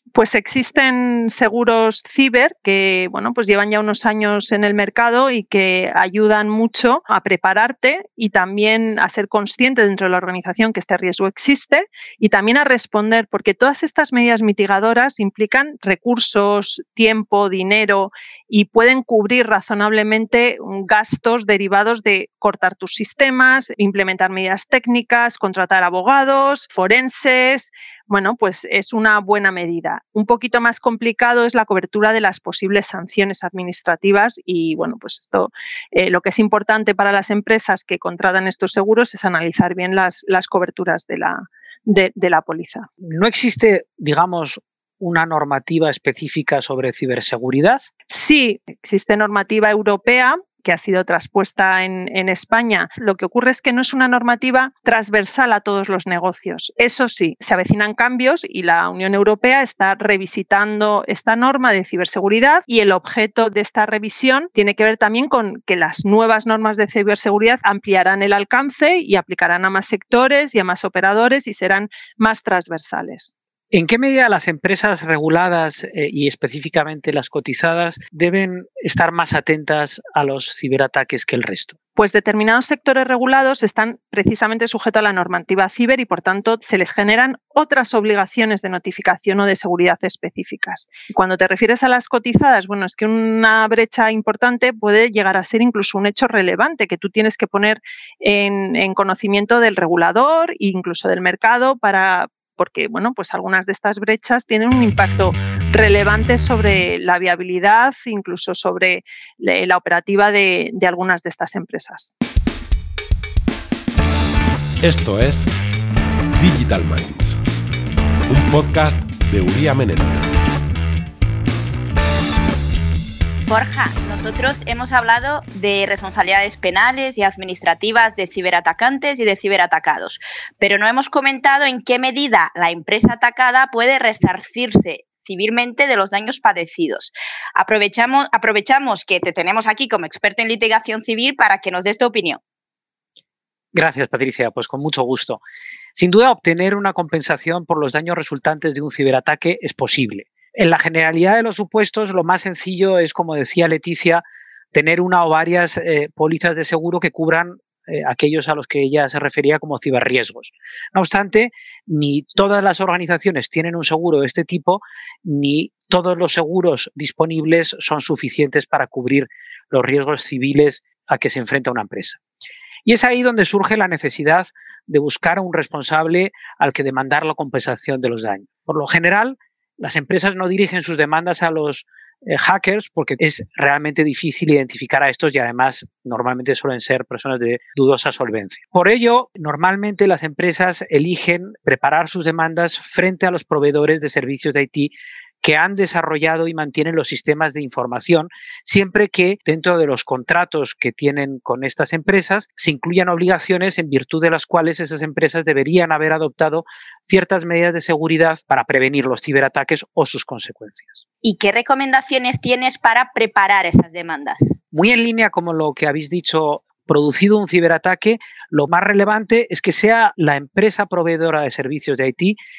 Pues existen seguros ciber que, bueno, pues llevan ya unos años en el mercado y que ayudan mucho a prepararte y también a ser consciente dentro de la organización que este riesgo existe y también a responder, porque todas estas medidas mitigadoras implican recursos, tiempo, dinero y pueden cubrir razonablemente gastos derivados de cortar tus sistemas, implementar medidas técnicas, contratar abogados, forenses, bueno, pues es una buena medida. Un poquito más complicado es la cobertura de las posibles sanciones administrativas y, bueno, pues esto, eh, lo que es importante para las empresas que contratan estos seguros es analizar bien las, las coberturas de la, de, de la póliza. No existe, digamos, una normativa específica sobre ciberseguridad? Sí, existe normativa europea que ha sido traspuesta en, España. Lo que ocurre es que no es una normativa transversal a todos los negocios. Eso sí, se avecinan cambios y la Unión Europea está revisitando esta norma de ciberseguridad y el objeto de esta revisión tiene que ver también con que las nuevas normas de ciberseguridad ampliarán el alcance y aplicarán a más sectores y a más operadores y serán más transversales. ¿En qué medida las empresas reguladas eh, y específicamente las cotizadas deben estar más atentas a los ciberataques que el resto? Pues determinados sectores regulados están precisamente sujetos a la normativa ciber y por tanto se les generan otras obligaciones de notificación o de seguridad específicas. Cuando te refieres a las cotizadas, bueno, es que una brecha importante puede llegar a ser incluso un hecho relevante que tú tienes que poner en, en conocimiento del regulador e incluso del mercado para, porque bueno, pues algunas de estas brechas tienen un impacto relevante sobre la viabilidad, incluso sobre la operativa de, algunas de estas empresas. Esto es Digital Minds, un podcast de Uría Menéndez. Borja, nosotros hemos hablado de responsabilidades penales y administrativas de ciberatacantes y de ciberatacados, pero no hemos comentado en qué medida la empresa atacada puede resarcirse civilmente de los daños padecidos. Aprovechamos, aprovechamos que te tenemos aquí como experto en litigación civil para que nos des tu opinión. Gracias, Patricia. Pues con mucho gusto. Sin duda, obtener una compensación por los daños resultantes de un ciberataque es posible. En la generalidad de los supuestos, lo más sencillo es, como decía Leticia, tener una o varias eh, pólizas de seguro que cubran eh, aquellos a los que ella se refería como ciberriesgos. No obstante, ni todas las organizaciones tienen un seguro de este tipo, ni todos los seguros disponibles son suficientes para cubrir los riesgos civiles a que se enfrenta una empresa. Y es ahí donde surge la necesidad de buscar a un responsable al que demandar la compensación de los daños. Por lo general, las empresas no dirigen sus demandas a los eh, hackers porque es realmente difícil identificar a estos y además normalmente suelen ser personas de dudosa solvencia. Por ello, normalmente las empresas eligen preparar sus demandas frente a los proveedores de servicios de IT que han desarrollado y mantienen los sistemas de información, siempre que dentro de los contratos que tienen con estas empresas se incluyan obligaciones en virtud de las cuales esas empresas deberían haber adoptado ciertas medidas de seguridad para prevenir los ciberataques o sus consecuencias. ¿Y qué recomendaciones tienes para preparar esas demandas? Muy en línea como lo que habéis dicho producido un ciberataque, lo más relevante es que sea la empresa proveedora de servicios de IT